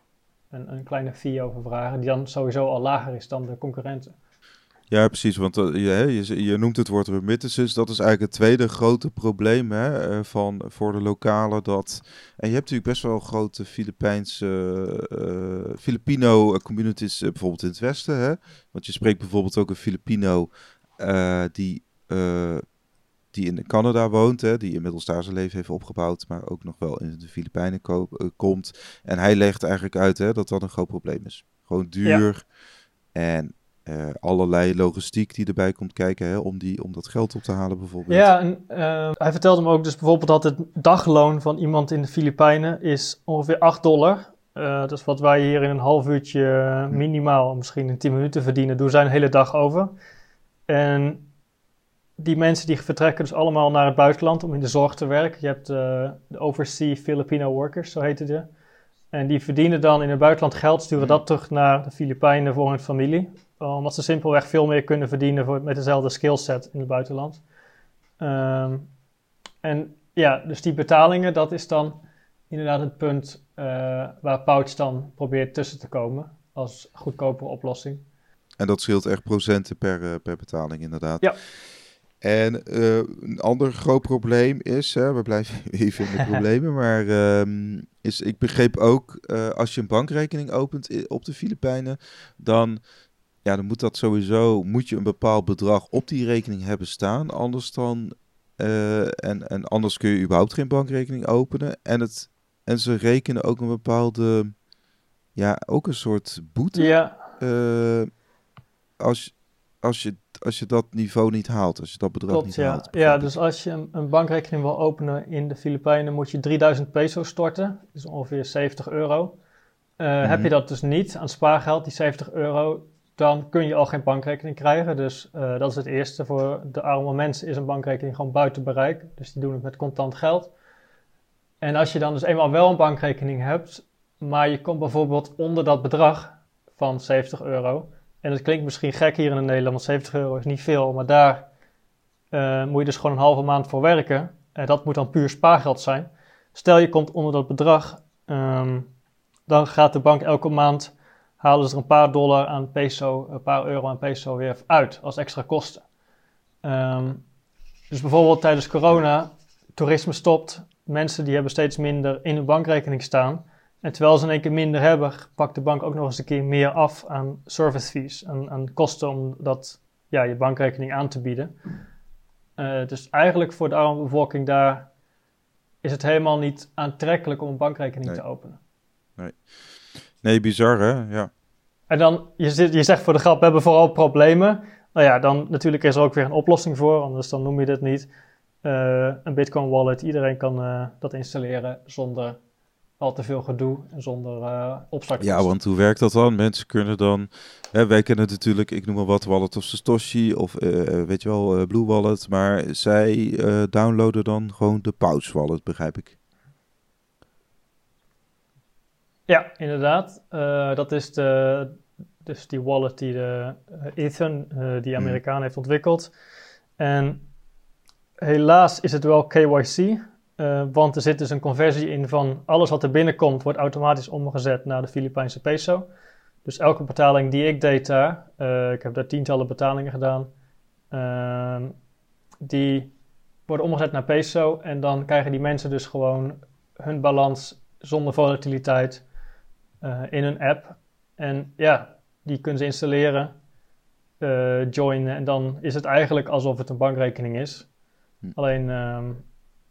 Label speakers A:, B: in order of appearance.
A: een, een kleine fee over vragen, die dan sowieso al lager is dan de concurrenten.
B: Ja, precies. Want uh, je, je, je, noemt het woord remittances. Dat is eigenlijk het tweede grote probleem hè, eh, van, voor de lokale. Dat, en je hebt natuurlijk best wel grote Filipijnse, uh, Filipino communities, bijvoorbeeld in het Westen. Hè? Want je spreekt bijvoorbeeld ook een Filipino die, die in Canada woont, hè, die inmiddels daar zijn leven heeft opgebouwd, maar ook nog wel in de Filipijnen komt. En hij legt eigenlijk uit hè, dat dat een groot probleem is. Gewoon duur en allerlei logistiek die erbij komt kijken hè, om, die, om dat geld op te halen bijvoorbeeld.
A: Ja, en hij vertelde me ook dus bijvoorbeeld dat het dagloon van iemand in de Filipijnen is ongeveer 8 dollar. dat is wat wij hier in een half uurtje minimaal, misschien in 10 minuten verdienen, doen zijn een hele dag over. En die mensen die vertrekken dus allemaal naar het buitenland om in de zorg te werken. Je hebt uh, de Overseas Filipino Workers, zo heet het. En die verdienen dan in het buitenland geld, sturen dat terug naar de Filipijnen voor hun familie. Omdat ze simpelweg veel meer kunnen verdienen voor, met dezelfde skillset in het buitenland. Um, en ja, dus die betalingen, dat is dan inderdaad het punt uh, waar Pouch dan probeert tussen te komen als goedkopere oplossing.
B: En dat scheelt echt procenten per, uh, per betaling, inderdaad.
A: Ja.
B: En uh, een ander groot probleem is, hè, we blijven even in de problemen, maar um, is, ik begreep ook, uh, als je een bankrekening opent op de Filipijnen, dan, ja, dan moet dat sowieso, moet je een bepaald bedrag op die rekening hebben staan, anders dan, en, en anders kun je überhaupt geen bankrekening openen. En, het, en ze rekenen ook een bepaalde, ja, ook een soort boete.
A: Ja
B: als, als, je, als je dat niveau niet haalt, als je dat bedrag niet
A: ja.
B: haalt.
A: Ja, dus als je een, een, bankrekening wil openen in de Filipijnen, moet je 3000 peso storten. Dat is ongeveer 70 euro. Uh, Heb je dat dus niet aan spaargeld, die 70 euro, dan kun je al geen bankrekening krijgen. Dus uh, dat is het eerste. Voor de arme mensen is een bankrekening gewoon buiten bereik. Dus die doen het met contant geld. En als je dan dus eenmaal wel een bankrekening hebt, maar je komt bijvoorbeeld onder dat bedrag van 70 euro, en het klinkt misschien gek hier in Nederland, want 70 euro is niet veel, maar daar uh, moet je dus gewoon een halve maand voor werken. En dat moet dan puur spaargeld zijn. Stel je komt onder dat bedrag, um, dan gaat de bank elke maand halen ze er een paar dollar aan peso, een paar euro aan peso weer uit als extra kosten. Um, dus bijvoorbeeld tijdens corona, toerisme stopt, mensen die hebben steeds minder in hun bankrekening staan. En terwijl ze in één keer minder hebben, pakt de bank ook nog eens een keer meer af aan service fees, aan, aan kosten om dat, ja, je bankrekening aan te bieden. Uh, dus eigenlijk voor de arme bevolking daar is het helemaal niet aantrekkelijk om een bankrekening te openen.
B: Nee. nee, bizar hè, ja.
A: En dan, je, je zegt voor de grap, we hebben vooral problemen. Nou ja, dan natuurlijk is er ook weer een oplossing voor, anders dan noem je dit niet. Uh, een Bitcoin wallet, iedereen kan uh, dat installeren zonder al te veel gedoe en zonder uh,
B: Ja, want hoe werkt dat dan? Mensen kunnen dan, hè, wij kennen natuurlijk, ik noem maar wat, Wallet of Satoshi of weet je wel, Blue Wallet, maar zij downloaden dan gewoon de Pouch Wallet, begrijp ik.
A: Ja, inderdaad. dat is de, dus die wallet die de Ethan, die hmm. Amerikaan heeft ontwikkeld. En helaas is het wel KYC, want er zit dus een conversie in van alles wat er binnenkomt, wordt automatisch omgezet naar de Filipijnse peso. Dus elke betaling die ik deed daar, ik heb daar tientallen betalingen gedaan, uh, die worden omgezet naar peso. En dan krijgen die mensen dus gewoon hun balans zonder volatiliteit uh, in hun app. En ja, die kunnen ze installeren, joinen en dan is het eigenlijk alsof het een bankrekening is. Hm. Alleen ehm,